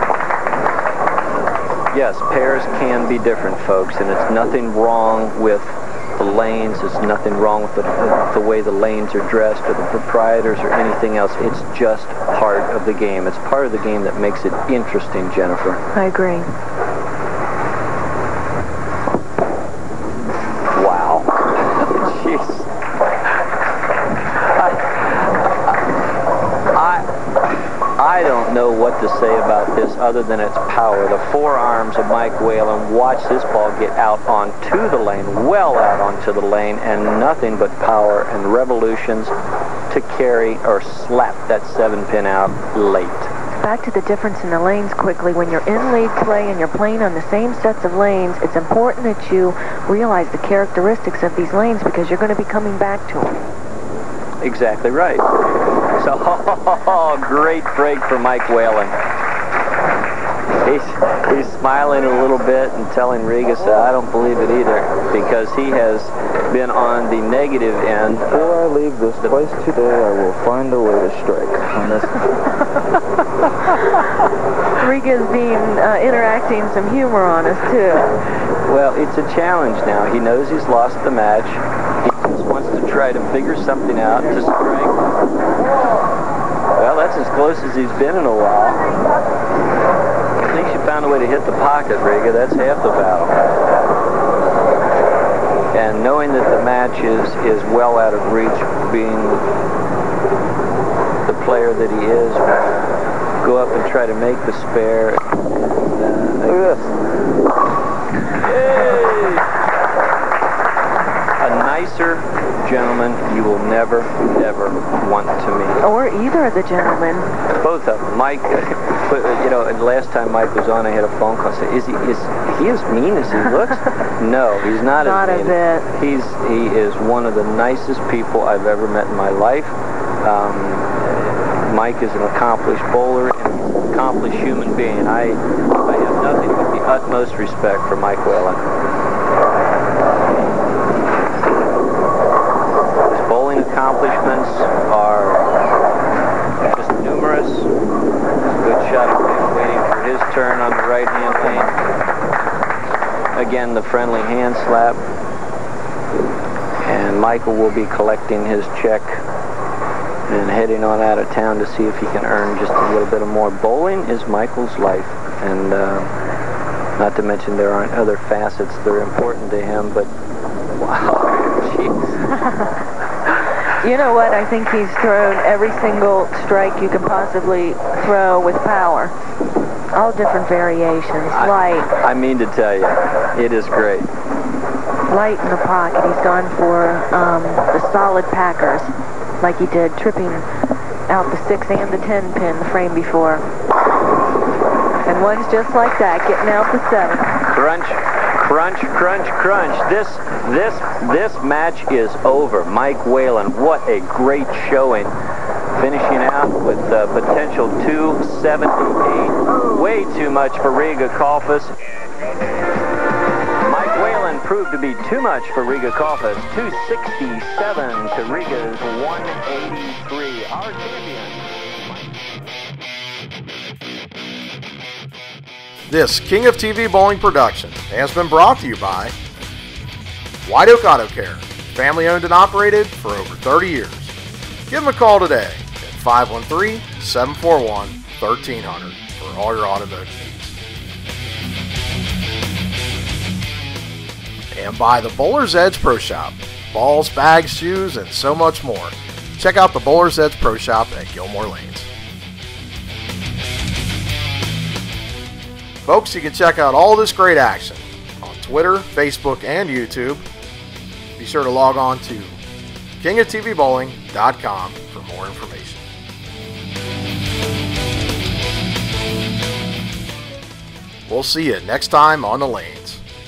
Yes, pairs can be different, folks, and it's nothing wrong with the lanes. There's nothing wrong with the, the way the lanes are dressed or the proprietors or anything else. It's just part of the game. It's part of the game that makes it interesting, Jennifer. I agree. Wow. Jeez. I, I, I don't know what to say about this other than its power. The forearms of Mike Whalin. Watch this ball get out onto the lane, well out onto the lane, and nothing but power and revolutions to carry or slap that seven pin out late. Back to the difference in the lanes quickly. When you're in league play and you're playing on the same sets of lanes, it's important that you realize the characteristics of these lanes because you're going to be coming back to them. Exactly right. So, great break for Mike Whalin. He's, he's smiling a little bit and telling Rigas that I don't believe it either because he has been on the negative end. Before I leave this place today, I will find a way to strike on this. Riga's being uh, interacting some humor on us too. Well, it's a challenge now. He knows he's lost the match. He just wants to try to figure something out to strike. Well, that's as close as he's been in a while. At least you found a way to hit the pocket, Riga. That's half the battle. And knowing that the match is, is well out of reach, being the player that he is, go up and try to make the spare. And, uh, Look at this. Yay! A nicer gentleman you will never, ever want to meet. Or either of the gentlemen. Both of them. Mike, uh, you know, and last time Mike was on, I had a phone call. I said, is he, is he as mean as he looks? no, he's not, Not a as mean. bit. He's, he is one of the nicest people I've ever met in my life. Um, Mike is an accomplished bowler and an accomplished human being. I, I have nothing but the utmost respect for Mike Whalin. Accomplishments are just numerous. Good shot waiting for his turn on the right hand lane. Again, the friendly hand slap. And Michael will be collecting his check and heading on out of town to see if he can earn just a little bit of more. Bowling is Michael's life, and uh, not to mention there aren't other facets that are important to him, but wow, jeez. You know what? I think he's thrown every single strike you can possibly throw with power. All different variations. Light, I mean to tell you, it is great. light in the pocket. He's gone for um, the solid packers, like he did, tripping out the six and the ten pin the frame before. And one's just like that, getting out the seven. Crunch, crunch, crunch, crunch. This, this, this match is over. Mike Whalin, what a great showing. Finishing out with uh, potential 278. Way too much for Riga Kalfas. Mike Whalin proved to be too much for Riga Kalfas. 267 to Riga's 183. Our champion. This King of TV Bowling production has been brought to you by White Oak Auto Care, family owned and operated for over 30 years. Give them a call today at 513 741 1300 for all your automotive needs. And by the Bowler's Edge Pro Shop, balls, bags, shoes, and so much more. Check out the Bowler's Edge Pro Shop at Gilmore Lanes. Folks, you can check out all this great action on Twitter, Facebook, and YouTube. Be sure to log on to kingoftvbowling.com for more information. We'll see you next time on the lanes.